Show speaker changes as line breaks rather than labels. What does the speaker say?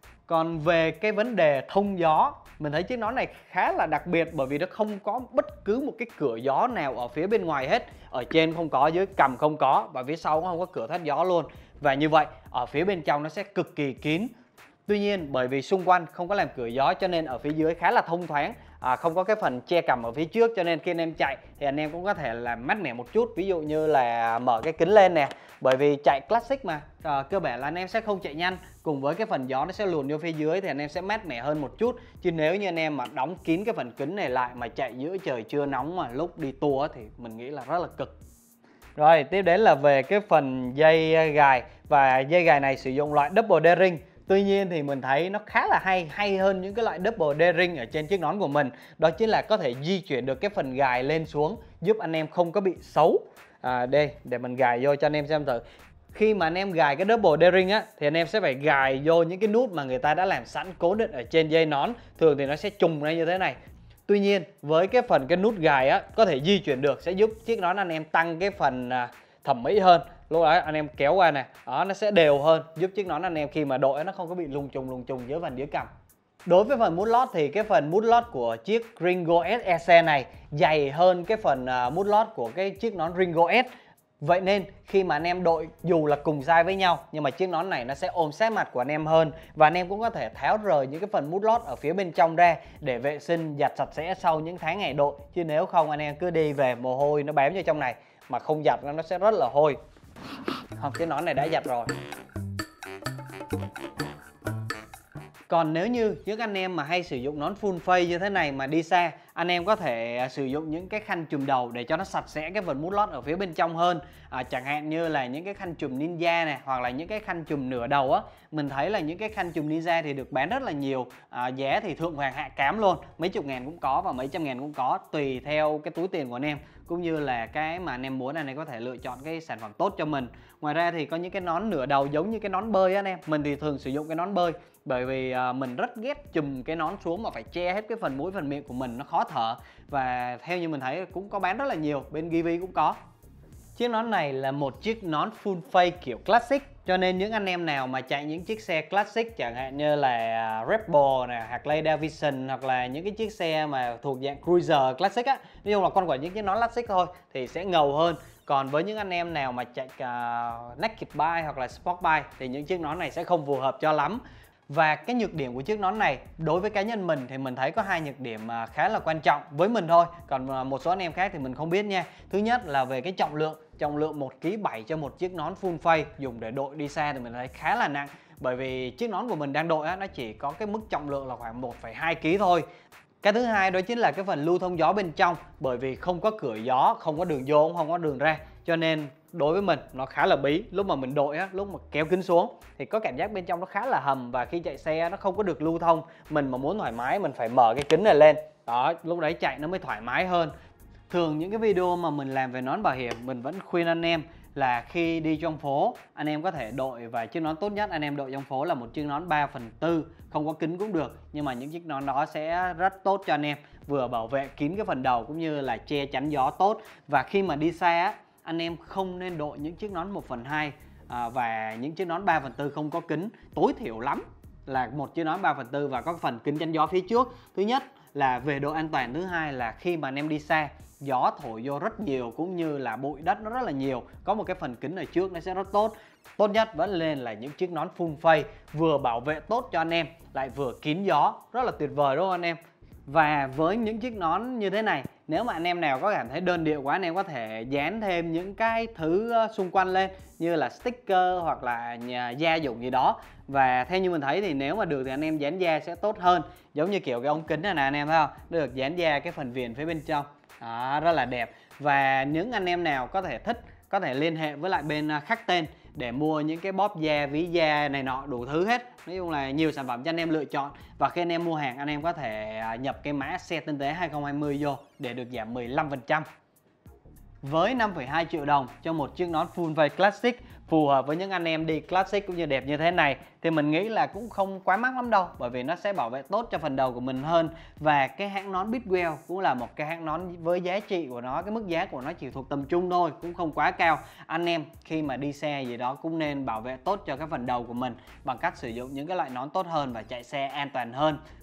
Còn về cái vấn đề thông gió, mình thấy chiếc nón này khá là đặc biệt bởi vì nó không có bất cứ một cái cửa gió nào ở phía bên ngoài hết. Ở trên không có, dưới cầm không có, và phía sau cũng không có cửa thoát gió luôn. Và như vậy, ở phía bên trong nó sẽ cực kỳ kín. Tuy nhiên, bởi vì xung quanh không có làm cửa gió cho nên ở phía dưới khá là thông thoáng à, không có cái phần che cầm ở phía trước cho nên khi anh em chạy thì anh em cũng có thể làm mát mẻ một chút. Ví dụ như là mở cái kính lên nè. Bởi vì chạy classic mà à, cơ bản là anh em sẽ không chạy nhanh. Cùng với cái phần gió nó sẽ luồn vô phía dưới thì anh em sẽ mát mẻ hơn một chút. Chứ nếu như anh em mà đóng kín cái phần kính này lại mà chạy giữa trời chưa nóng mà lúc đi tour thì mình nghĩ là rất là cực. Rồi tiếp đến là về cái phần dây à, gài. Và dây gài này sử dụng loại double D-ring. Tuy nhiên thì mình thấy nó khá là hay, hay hơn những cái loại double D-ring ở trên chiếc nón của mình. Đó chính là có thể di chuyển được cái phần gài lên xuống giúp anh em không có bị xấu. À, Đây, để mình gài vô cho anh em xem thử. Khi mà anh em gài cái double D-ring á thì anh em sẽ phải gài vô những cái nút mà người ta đã làm sẵn cố định ở trên dây nón. Thường thì nó sẽ trùng ra như thế này. Tuy nhiên với cái phần cái nút gài á có thể di chuyển được sẽ giúp chiếc nón anh em tăng cái phần à, thẩm mỹ hơn lúc đấy anh em kéo qua này đó nó sẽ đều hơn. Giúp chiếc nón anh em khi mà đội nó không có bị lung trùng lung trùng dưới phần dưới cằm. Đối với phần mút lót thì cái phần mút lót của chiếc Ringo SEC này dày hơn cái phần uh, mút lót của cái chiếc nón Ringo S. Vậy nên khi mà anh em đội dù là cùng size với nhau nhưng mà chiếc nón này nó sẽ ôm sát mặt của anh em hơn và anh em cũng có thể tháo rời những cái phần mút lót ở phía bên trong ra để vệ sinh giặt sạch sẽ sau những tháng ngày đội. Chứ nếu không anh em cứ đi về mồ hôi nó bám vào trong này mà không giặt nó sẽ rất là hôi không cái nón này đã giặt rồi còn nếu như những anh em mà hay sử dụng nón full face như thế này mà đi xa anh em có thể à, sử dụng những cái khăn chùm đầu để cho nó sạch sẽ cái phần mút lót ở phía bên trong hơn. À, chẳng hạn như là những cái khăn chùm ninja này hoặc là những cái khăn chùm nửa đầu á mình thấy là những cái khăn chùm ninja thì được bán rất là nhiều. À, giá thì thượng vàng hạ cám luôn mấy chục ngàn cũng có và mấy trăm ngàn cũng có tùy theo cái túi tiền của anh em cũng như là cái mà anh em muốn anh em có thể lựa chọn cái sản phẩm tốt cho mình. Ngoài ra thì có những cái nón nửa đầu giống như cái nón bơi á anh em mình thì thường sử dụng cái nón bơi bởi vì à, mình rất ghét chùm cái nón xuống mà phải che hết cái phần mũi phần miệng của mình nó khó thở. Và theo như mình thấy cũng có bán rất là nhiều bên Givi cũng có. Chiếc nón này là một chiếc nón full face kiểu classic cho nên những anh em nào mà chạy những chiếc xe classic chẳng hạn như là à, Red Bull này, Harley Davidson hoặc là những cái chiếc xe mà thuộc dạng cruiser classic á nói chung là con của những chiếc nón classic thôi thì sẽ ngầu hơn. Còn với những anh em nào mà chạy uh, naked bike hoặc là sport bike thì những chiếc nón này sẽ không phù hợp cho lắm và cái nhược điểm của chiếc nón này đối với cá nhân mình thì mình thấy có hai nhược điểm à, khá là quan trọng với mình thôi. Còn à, một số anh em khác thì mình không biết nha. Thứ nhất là về cái trọng lượng trọng lượng 1 kg 7 cho một chiếc nón full face dùng để đội đi xa thì mình thấy khá là nặng. Bởi vì chiếc nón của mình đang đội á, nó chỉ có cái mức trọng lượng là khoảng 1,2 kg thôi. Cái thứ hai đó chính là cái phần lưu thông gió bên trong bởi vì không có cửa gió không có đường vô không có đường ra. Cho nên đối với mình nó khá là bí. Lúc mà mình đội á, lúc mà kéo kính xuống, thì có cảm giác bên trong nó khá là hầm và khi chạy xe nó không có được lưu thông. Mình mà muốn thoải mái, mình phải mở cái kính này lên. Đó, lúc đấy chạy nó mới thoải mái hơn. Thường những cái video mà mình làm về nón bảo hiểm, mình vẫn khuyên anh em là khi đi trong phố, anh em có thể đội và chiếc nón tốt nhất. Anh em đội trong phố là một chiếc nón 3 phần tư, không có kính cũng được. Nhưng mà những chiếc nón đó sẽ rất tốt cho anh em, vừa bảo vệ kín cái phần đầu cũng như là che chắn gió tốt. Và khi mà đi xa anh em không nên đội những chiếc nón 1 phần 2 à, và những chiếc nón 3 phần tư không có kính. Tối thiểu lắm là một chiếc nón 3 phần tư và có phần kính chắn gió phía trước. Thứ nhất là về độ an toàn thứ hai là khi mà anh em đi xa gió thổi vô rất nhiều cũng như là bụi đất nó rất là nhiều. Có một cái phần kính ở trước nó sẽ rất tốt. Tốt nhất vẫn lên là những chiếc nón full face vừa bảo vệ tốt cho anh em lại vừa kín gió. Rất là tuyệt vời đúng không anh em? Và với những chiếc nón như thế này nếu mà anh em nào có cảm thấy đơn điệu quá anh em có thể dán thêm những cái thứ ờ, xung quanh lên như là sticker hoặc là nhà gia dụng gì đó. Và theo như mình thấy thì nếu mà được thì anh em dán da sẽ tốt hơn. Giống như kiểu cái ống kính này nè anh em thấy không? Được dán da cái phần viền phía bên trong. Đó, rất là đẹp. Và những anh em nào có thể thích có thể liên hệ với lại bên ờ, khắc tên để mua những cái bóp da, ví da này nọ, đủ thứ hết. Nói chung là nhiều sản phẩm cho anh em lựa chọn. Và khi anh em mua hàng, anh em có thể à, nhập cái mã xe tinh tế 2020 vô để được giảm 15% với 5,2 triệu đồng cho một chiếc nón full face classic phù hợp với những anh em đi classic cũng như đẹp như thế này. Thì mình nghĩ là cũng không quá mắc lắm đâu bởi vì nó sẽ bảo vệ tốt cho phần đầu của mình hơn. Và cái hãng nón Bitwell cũng là một cái hãng nón với giá trị của nó cái mức giá của nó chỉ thuộc tầm trung thôi cũng không quá cao. Anh em khi mà đi xe gì đó cũng nên bảo vệ tốt cho cái phần đầu của mình bằng cách sử dụng những cái loại nón tốt hơn và chạy xe an toàn hơn